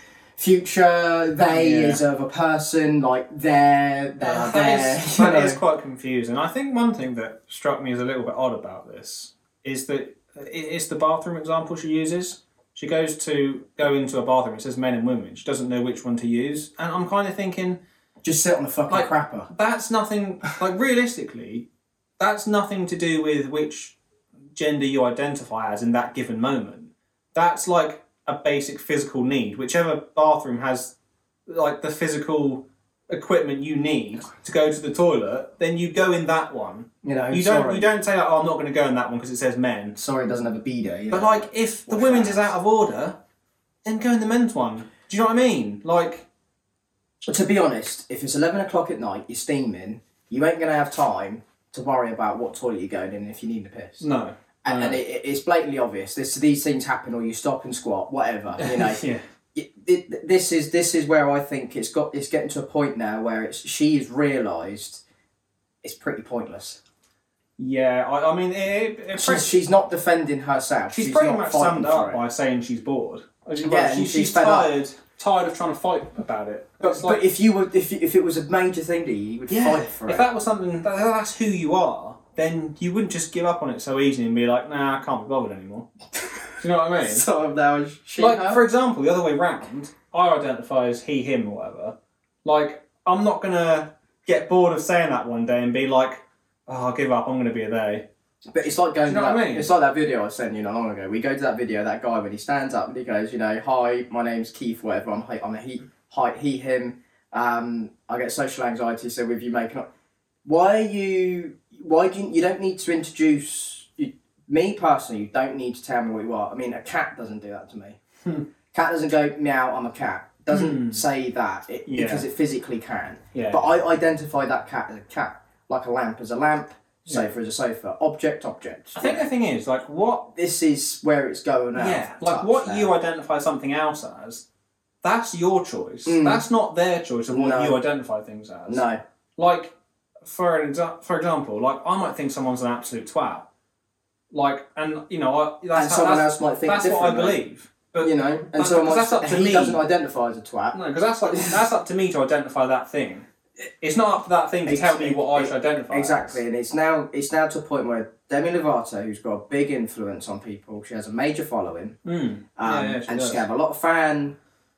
future. They Yeah. is of a person, like there, they are Uh, there. That is, you that know. is quite confusing. I think one thing that struck me as a little bit odd about this is that it- it's the bathroom example she uses. She goes to go into a bathroom. It says men and women. She doesn't know which one to use, and I'm kind of thinking Just sit on the fucking Like- crapper. that's nothing. Like realistically, that's nothing to do with which gender you identify as in that given moment. That's like a basic physical need. Whichever bathroom has like the physical equipment you need to go to the toilet, then you go in that one. You know, You sorry. don't you don't say like, oh, I'm not going to go in that one because it says men. Sorry, it doesn't have a bidet. You But know. like if the Wash women's your is out of order, then go in the men's one. Do you know what I mean? Like But to be honest, if it's 11 o'clock at night, you're steaming, you ain't going to have time to worry about what toilet you're going in if you need a piss. no. And, no. and it, it- it's blatantly obvious. This, these things happen, or you stop and squat, whatever. You know, yeah. it, it, this is this is where I think it's got. It's getting to a point now where it's she's realised it's pretty pointless. Yeah, I, I mean, it, it, it She's, she's not defending herself. She's, pretty not much fighting summed for up it. by saying she's bored. Like, Yeah, and she- she's she's, fed up. tired, tired of trying to fight about it. But, It's like- but if you were, if, you- if it was a major thing to you, you would yeah, fight for if it. that was something that, that's who you are, then you wouldn't just give up on it so easily and be like, nah, I can't be bothered anymore. Do you know what I mean? so now she like her. for example, the other way round, I identify as he, him, or whatever. Like I'm not gonna get bored of saying that one day and be like, oh, I'll give up. I'm gonna be a they. But it's like going. Do you to know what I that- mean? It's like that video I sent you not long ago. We go to that video. That guy when he stands up and he goes, you know, hi, my name's Keith. Whatever. I'm. hi- I'm a he. Hi, he, him. Um, I get social anxiety. So with you making up, why are you? Why do you, you don't need to introduce you, me personally? You don't need to tell me what you are. I mean, a cat doesn't do that to me. Hmm. Cat doesn't go meow. I'm a cat. Doesn't Hmm. say that it, Yeah. because it physically can. Yeah. But I identify that cat as a cat, like a lamp as a lamp, sofa as a sofa, object, object. I think the thing is like what this is where it's going now. Yeah, like Touch what now. you identify something else as, that's your choice. Mm. That's not their choice of what No. you identify things as. No, Like, for an exa- for example, like I might think someone's an absolute twat. Like, and you know, I, that's and how- someone that's, else might think that's what I differently. believe. But You know, and That's- someone might that's up say, to he me." doesn't identify as a twat. no, because that's like that's up to me to identify that thing. It's not up to that thing to Ex- tell me what I should identify. as. Exactly, and it's now it's now to a point where Demi Lovato, who's got a big influence on people, she has a major following. Mm. Um, Yeah, yeah, she and does. she have a lot of fan